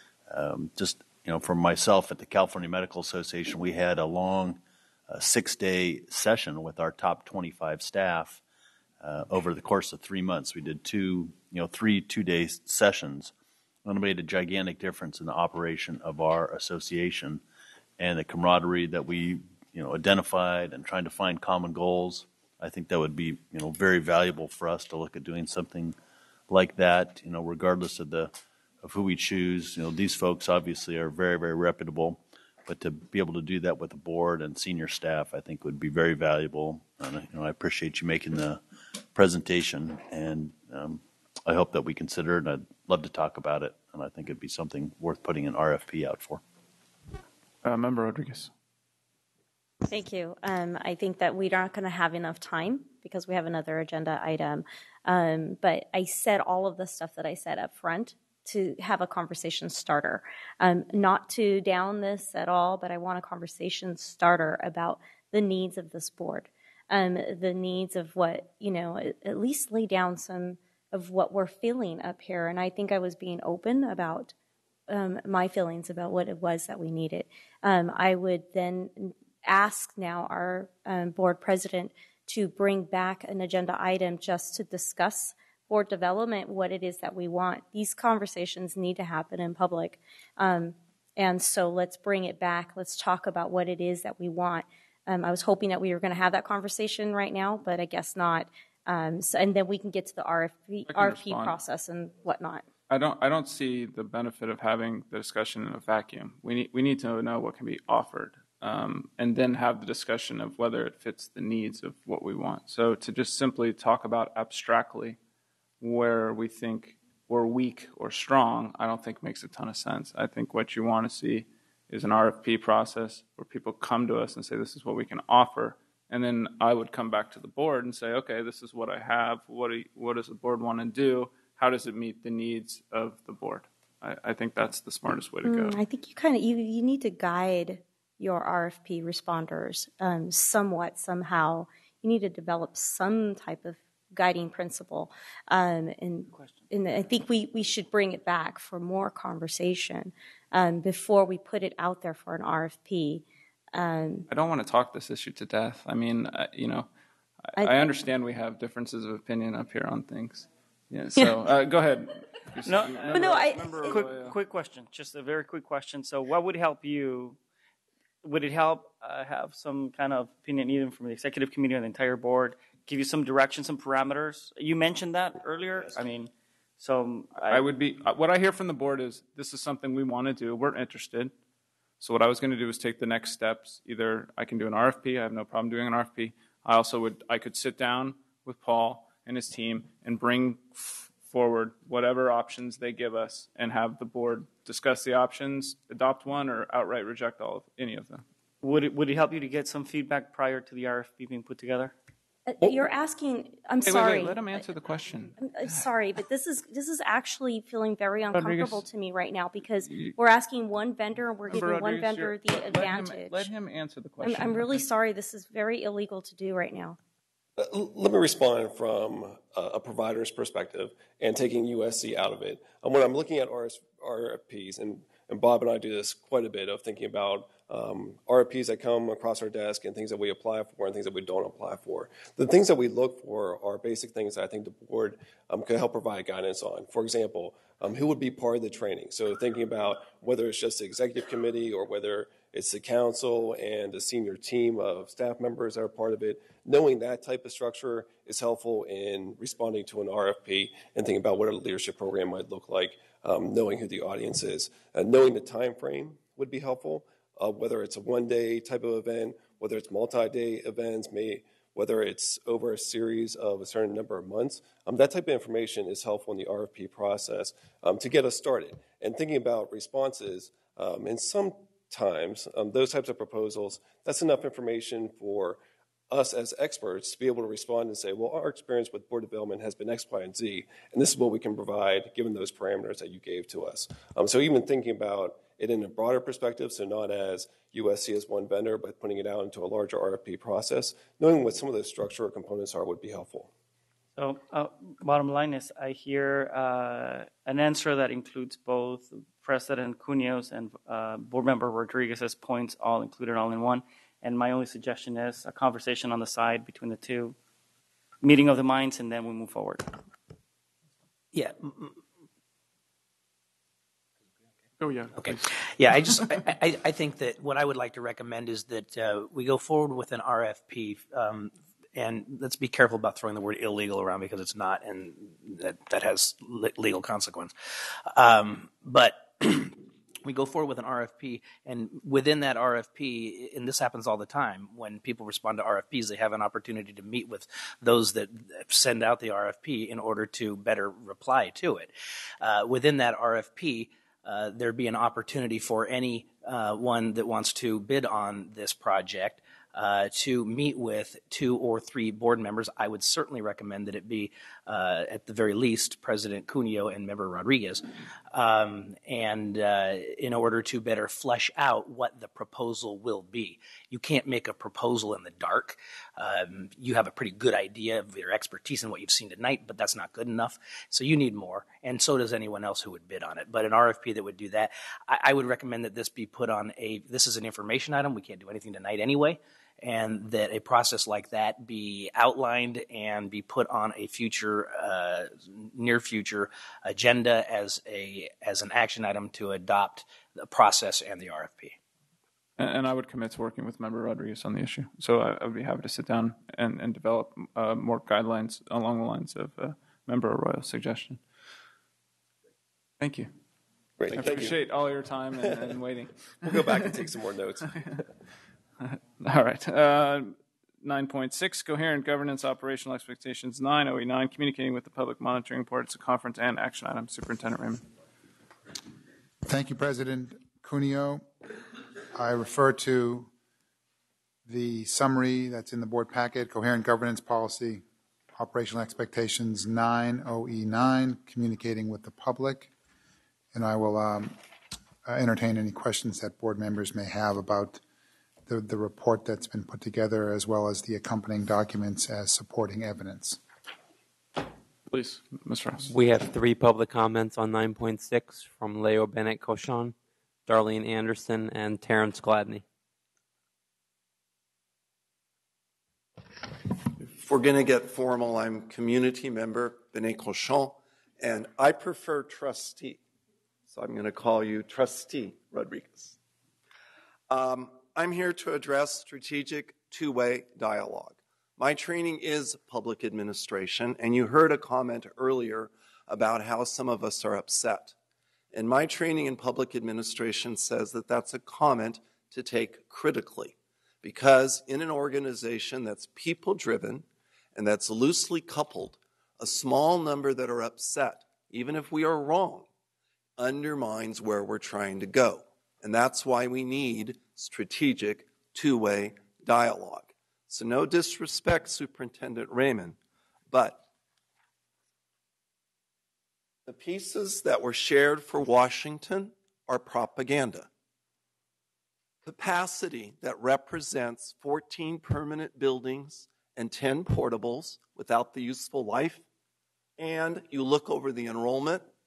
Um, just you know, for myself at the California Medical Association, we had a long uh, six-day session with our top 25 staff uh, over the course of three months. We did two, you know, three two-day sessions, and it made a gigantic difference in the operation of our association and the camaraderie that we, you know, identified and trying to find common goals. I think that would be, you know, very valuable for us to look at doing something like that, you know, regardless of the of who we choose. You know, these folks obviously are very, very reputable, but to be able to do that with the board and senior staff, I think would be very valuable. And you know, I appreciate you making the presentation, and um, I hope that we consider it. And I'd love to talk about it, and I think it'd be something worth putting an RFP out for. Uh, Member Rodriguez. Thank you. Um, I think that we're not going to have enough time because we have another agenda item. Um, but I said all of the stuff that I said up front to have a conversation starter. Um, not to down this at all, but I want a conversation starter about the needs of this board, um, the needs of what, you know, at, least lay down some of what we're feeling up here. And I think I was being open about um, my feelings about what it was that we needed. Um, I would then ask now our um, board president to bring back an agenda item just to discuss board development, what it is that we want. These conversations need to happen in public. Um, and so let's bring it back. Let's talk about what it is that we want. Um, I was hoping that we were going to have that conversation right now, but I guess not. Um, so, and then we can get to the RFP, RFP respond. process and whatnot. I don't. I don't see the benefit of having the discussion in a vacuum. We need. We need to know what can be offered, um, and then have the discussion of whether it fits the needs of what we want. So to just simply talk about abstractly where we think we're weak or strong, I don't think makes a ton of sense. I think what you want to see is an RFP process where people come to us and say, "This is what we can offer." And then I would come back to the board and say, okay, this is what I have. What, do you, what does the board want to do? How does it meet the needs of the board? I, think that's the smartest way to go. Mm, I think you kind of you you need to guide your RFP responders um, somewhat somehow. You need to develop some type of guiding principle, um, and and I think we we should bring it back for more conversation um, before we put it out there for an RFP. Um, I don't want to talk this issue to death. I mean, I, you know, I, I- I understand we have differences of opinion up here on things. Yeah. So uh, go ahead. No, Member- no, I- member quick, Arroyo. quick question. Just a very quick question. So, what would help you? Would it help uh, have some kind of opinion, even from the executive committee or the entire board, give you some direction, some parameters? You mentioned that earlier. I mean, so I would be, uh, what I hear from the board is this is something we want to do. We're interested. So what I was going to do is take the next steps. Either I can do an RFP. I have no problem doing an RFP. I also would, I could sit down with Paul and his team and bring forward whatever options they give us and have the board discuss the options, adopt one, or outright reject all of any of them. Would it would it help you to get some feedback prior to the RFP being put together? Uh, You're asking, I'm Wait, wait, sorry. wait, let him answer the question. I'm, I'm sorry, but this is this is actually feeling very Rodriguez. uncomfortable to me right now because we're asking one vendor and we're Member giving one vendor you're- the let him- advantage. Let him answer the I'm, question. I'm really sorry. This is very illegal to do right now. Uh, Let me respond from uh, a provider's perspective and taking USC out of it. Um, when I'm looking at RS, RFPs, and, and Bob and I do this quite a bit of thinking about um, RFPs that come across our desk and things that we apply for and things that we don't apply for. The things that we look for are basic things that I think the board um, could help provide guidance on. For example, um, who would be part of the training? So thinking about whether it's just the executive committee or whether it's the council and the senior team of staff members that are part of it. Knowing that type of structure is helpful in responding to an RFP and thinking about what a leadership program might look like. Um, knowing who the audience is, uh, knowing the time frame would be helpful. Uh, whether it's a one-day type of event, whether it's multi-day events, may whether it's over a series of a certain number of months, um, that type of information is helpful in the RFP process um, to get us started. And thinking about responses, um, and sometimes um, those types of proposals, that's enough information for us as experts to be able to respond and say, well, our experience with board development has been X, Y, and Z, and this is what we can provide given those parameters that you gave to us. Um, so even thinking about it in a broader perspective, so not as USC as one vendor, but putting it out into a larger RFP process, knowing what some of those structural components are would be helpful. So, uh, bottom line is, I hear uh, an answer that includes both President Cuneo's and uh, Board Member Rodriguez's points, all included all in one. And my only suggestion is a conversation on the side between the two, meeting of the minds, and then we move forward. Yeah. Oh, yeah. Okay. Yeah, I just I, I, think that what I would like to recommend is that uh, we go forward with an RFP, um, and let's be careful about throwing the word illegal around because it's not, and that that has le- legal consequence. Um, but we go forward with an RFP, and within that RFP, and this happens all the time, when people respond to RFPs, they have an opportunity to meet with those that send out the RFP in order to better reply to it. Uh, within that RFP, uh, there'd be an opportunity for any uh, one that wants to bid on this project uh, to meet with two or three board members. I would certainly recommend that it be, uh, at the very least, President Cuneo and Member Rodriguez, um, and uh, in order to better flesh out what the proposal will be. You can't make a proposal in the dark. Um, you have a pretty good idea of your expertise and what you've seen tonight, but that's not good enough. So you need more, and so does anyone else who would bid on it. But an RFP that would do that, I, I would recommend that this be put on a. This is an information item. We can't do anything tonight anyway and that a process like that be outlined and be put on a future, uh, near future agenda as a as an action item to adopt the process and the RFP. And, and I would commit to working with Member Rodriguez on the issue. So I, I would be happy to sit down and, and develop uh, more guidelines along the lines of uh, Member Arroyo's suggestion. Thank you. Great, I thank you. appreciate all your time and, and waiting. We'll go back and take some more notes. all right. Uh, 9.6, coherent governance operational expectations. 9, OE9, communicating with the public monitoring report. It's a conference and action item. Superintendent Raymond. Thank you, President Cuneo. I refer to the summary that's in the board packet, coherent governance policy, operational expectations 9, OE9, communicating with the public. And I will um, uh, entertain any questions that board members may have about the, the report that's been put together, as well as the accompanying documents as supporting evidence. Please, Ms. Ross. We have three public comments on 9.6 from Leo Bennett Cochon, Darlene Anderson, and Terrence Gladney. If we're going to get formal, I'm community member Bennett Cochon, and I prefer trustee. So I'm going to call you Trustee Rodriguez. Um, I'm here to address strategic two way dialogue. My training is public administration, and you heard a comment earlier about how some of us are upset. And my training in public administration says that that's a comment to take critically. Because in an organization that's people driven and that's loosely coupled, a small number that are upset, even if we are wrong, undermines where we're trying to go. And that's why we need strategic two way dialogue. So, no disrespect, Superintendent Raymond, but the pieces that were shared for Washington are propaganda. Capacity that represents 14 permanent buildings and 10 portables without the useful life, and you look over the enrollment,